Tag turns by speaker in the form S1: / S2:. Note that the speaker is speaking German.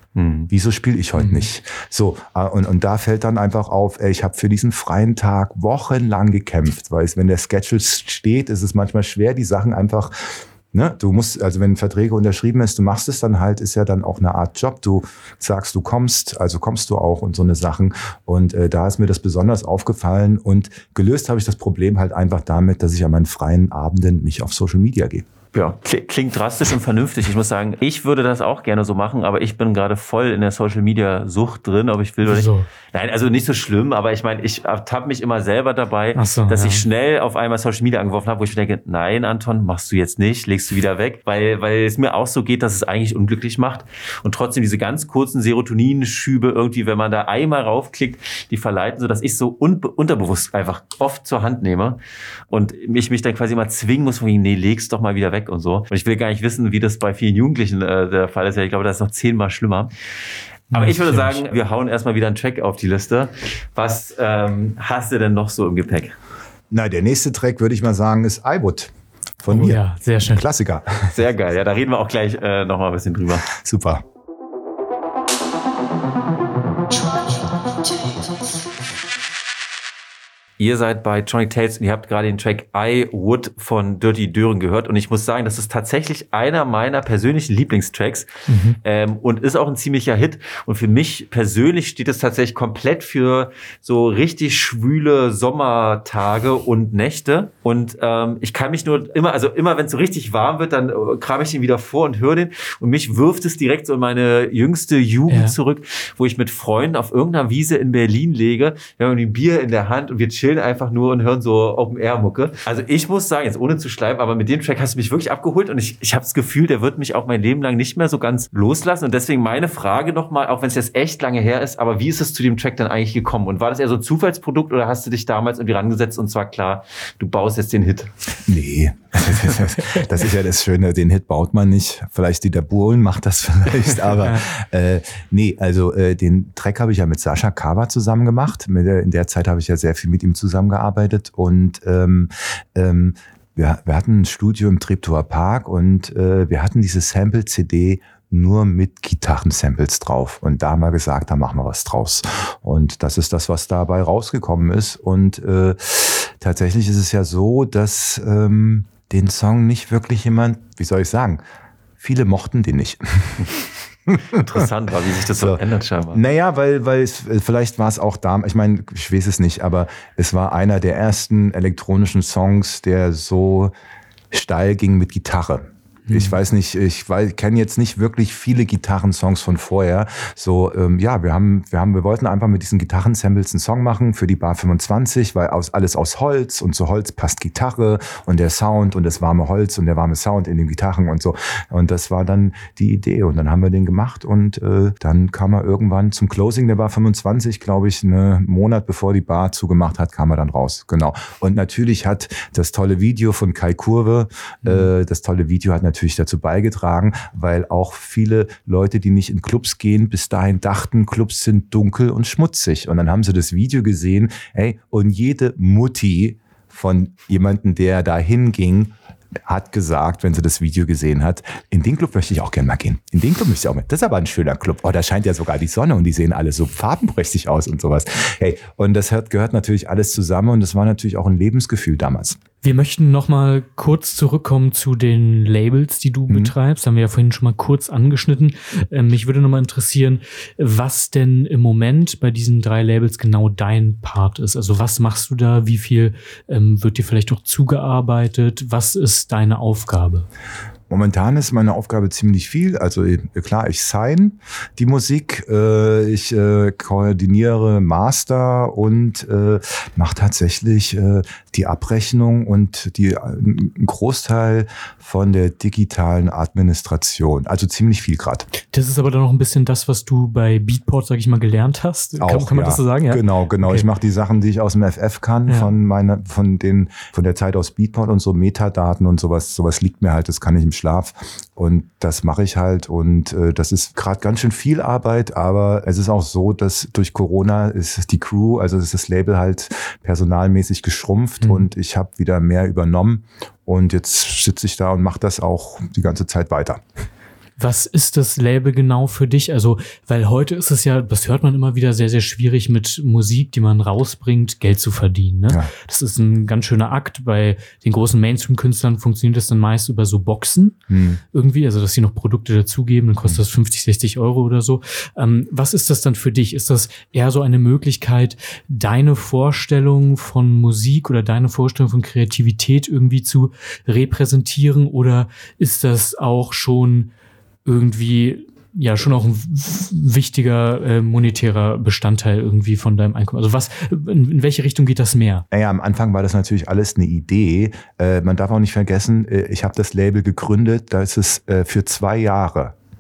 S1: Wieso spiele ich heute nicht? So, äh, und, und da fällt dann einfach auf, ey, ich habe für diesen freien Tag wochenlang gekämpft, weil es, wenn der Schedule steht, ist es manchmal schwer, die Sachen einfach Ne, du musst, also wenn Verträge unterschrieben ist, du machst es dann halt, ist ja dann auch eine Art Job. Du sagst, du kommst, also kommst du auch und so eine Sachen. Und äh, da ist mir das besonders aufgefallen. Und gelöst habe ich das Problem halt einfach damit, dass ich an meinen freien Abenden nicht auf Social Media gehe.
S2: Ja, kli- klingt drastisch und vernünftig. Ich muss sagen, ich würde das auch gerne so machen, aber ich bin gerade voll in der Social Media Sucht drin, ob ich will oder nicht.
S3: Wieso?
S2: Nein, also nicht so schlimm, aber ich meine, ich ertappe mich immer selber dabei,
S3: so,
S2: dass
S3: ja.
S2: ich schnell auf einmal Social Media angeworfen habe, wo ich mir denke, nein, Anton, machst du jetzt nicht, legst du wieder weg, weil, weil es mir auch so geht, dass es eigentlich unglücklich macht und trotzdem diese ganz kurzen Serotoninschübe irgendwie, wenn man da einmal raufklickt, die verleiten, so dass ich so unterbewusst einfach oft zur Hand nehme und ich mich dann quasi immer zwingen muss, von nee, leg's doch mal wieder weg und so. Und ich will gar nicht wissen, wie das bei vielen Jugendlichen äh, der Fall ist. Ja, ich glaube, das ist noch zehnmal schlimmer. Aber ich würde sagen, wir hauen erstmal wieder einen Track auf die Liste. Was ähm, hast du denn noch so im Gepäck?
S1: Na, der nächste Track, würde ich mal sagen, ist iWood von
S3: Oh
S1: mir.
S3: ja, sehr schön.
S1: Klassiker.
S2: Sehr geil. Ja, da reden wir auch gleich äh, noch mal ein bisschen drüber.
S1: Super.
S2: Ihr seid bei Tronic Tales und ihr habt gerade den Track I Would von Dirty Dören gehört. Und ich muss sagen, das ist tatsächlich einer meiner persönlichen Lieblingstracks ähm, und ist auch ein ziemlicher Hit. Und für mich persönlich steht es tatsächlich komplett für so richtig schwüle Sommertage und Nächte. Und ähm, ich kann mich nur immer, also immer wenn es so richtig warm wird, dann äh, kram ich den wieder vor und höre den. Und mich wirft es direkt so in meine jüngste Jugend
S3: Ja.
S2: zurück, wo ich mit Freunden auf irgendeiner Wiese in Berlin lege. Wir haben ein Bier in der Hand und wir chillen einfach nur und hören so Open-Air-Mucke. Also ich muss sagen, jetzt ohne zu schleimen, aber mit dem Track hast du mich wirklich abgeholt und ich, ich habe das Gefühl, der wird mich auch mein Leben lang nicht mehr so ganz loslassen. Und deswegen meine Frage nochmal, auch wenn es jetzt echt lange her ist, aber wie ist es zu dem Track dann eigentlich gekommen? Und war das eher so ein Zufallsprodukt oder hast du dich damals irgendwie rangesetzt und zwar klar, du baust jetzt den Hit?
S1: Nee, das ist ja das Schöne, den Hit baut man nicht. Vielleicht Dieter Bohlen macht das vielleicht, aber äh, nee, also äh, den Track habe ich ja mit Sascha Kava zusammen gemacht. In der Zeit habe ich ja sehr viel mit ihm zusammengearbeitet und ähm, ähm, wir, wir hatten ein Studio im Treptower Park und äh, wir hatten diese Sample-CD nur mit Gitarrensamples drauf. Und da haben wir gesagt, da machen wir was draus. Und das ist das, was dabei rausgekommen ist. Und äh, tatsächlich ist es ja so, dass ähm, den Song nicht wirklich jemand, wie soll ich sagen, viele mochten den nicht.
S2: Interessant war, wie sich das so,
S1: So.
S2: ändert scheinbar.
S1: Naja, weil, weil es, vielleicht war es auch da, ich meine, ich weiß es nicht, aber es war einer der ersten elektronischen Songs, der so steil ging mit Gitarre. Mhm. Ich weiß nicht, ich kenne jetzt nicht wirklich viele Gitarrensongs von vorher. So, ähm, ja, wir haben, wir haben, wir wollten einfach mit diesen Gitarrensamples einen Song machen für die Bar 25, weil aus, alles aus Holz und zu Holz passt Gitarre und der Sound und das warme Holz und der warme Sound in den Gitarren und so. Und das war dann die Idee und dann haben wir den gemacht und äh, dann kam er irgendwann zum Closing der Bar 25, glaube ich, einen Monat bevor die Bar zugemacht hat, kam er dann raus. Genau. Und natürlich hat das tolle Video von Kai Kurve, äh, das tolle Video hat natürlich dazu beigetragen, weil auch viele Leute, die nicht in Clubs gehen, bis dahin dachten, Clubs sind dunkel und schmutzig. Und dann haben sie das Video gesehen, ey, und jede Mutti von jemanden, der da hinging, hat gesagt, wenn sie das Video gesehen hat, in den Club möchte ich auch gerne mal gehen. In den Club möchte ich auch mal. Das ist aber ein schöner Club. Oh, da scheint ja sogar die Sonne und die sehen alle so farbenprächtig aus und sowas. Hey, und das gehört natürlich alles zusammen und das war natürlich auch ein Lebensgefühl damals.
S3: Wir möchten noch mal kurz zurückkommen zu den Labels, die du mhm. betreibst. Haben wir ja vorhin schon mal kurz angeschnitten. Ähm, mich würde noch mal interessieren, was denn im Moment bei diesen drei Labels genau dein Part ist. Also was machst du da? Wie viel ähm, wird dir vielleicht auch zugearbeitet? Was ist deine Aufgabe?
S1: Momentan ist meine Aufgabe ziemlich viel. Also äh, klar, ich sign die Musik, äh, ich äh, koordiniere Master und äh, mache tatsächlich äh, die Abrechnung und die, ein Großteil von der digitalen Administration. Also ziemlich viel gerade.
S3: Das ist aber dann noch ein bisschen das, was du bei Beatport, sag ich mal, gelernt hast.
S1: Auch, kann, kann man ja. das so sagen? Ja? Genau, genau. Okay. Ich mache die Sachen, die ich aus dem FF kann, ja. von meiner, von den, von der Zeit aus Beatport und so Metadaten und sowas. Sowas liegt mir halt, das kann ich im Schlaf. Und das mache ich halt. Und äh, das ist gerade ganz schön viel Arbeit, aber es ist auch so, dass durch Corona ist die Crew, also ist das Label halt personalmäßig geschrumpft mhm. und ich habe wieder mehr übernommen. Und jetzt sitze ich da und mache das auch die ganze Zeit weiter.
S3: Was ist das Label genau für dich? Also, weil heute ist es ja, das hört man immer wieder, sehr, sehr schwierig mit Musik, die man rausbringt, Geld zu verdienen. Ne? Ja. Das ist ein ganz schöner Akt. Bei den großen Mainstream-Künstlern funktioniert das dann meist über so Boxen hm. irgendwie, also dass sie noch Produkte dazugeben, dann kostet hm. das 50, 60 Euro oder so. Ähm, was ist das dann für dich? Ist das eher so eine Möglichkeit, deine Vorstellung von Musik oder deine Vorstellung von Kreativität irgendwie zu repräsentieren oder ist das auch schon irgendwie ja schon auch ein wichtiger äh, monetärer Bestandteil irgendwie von deinem Einkommen. Also was, in, in, welche Richtung geht das mehr?
S1: Naja, am Anfang war das natürlich alles eine Idee. Äh, man darf auch nicht vergessen, äh, ich habe das Label gegründet, da ist es äh, für zwei Jahre.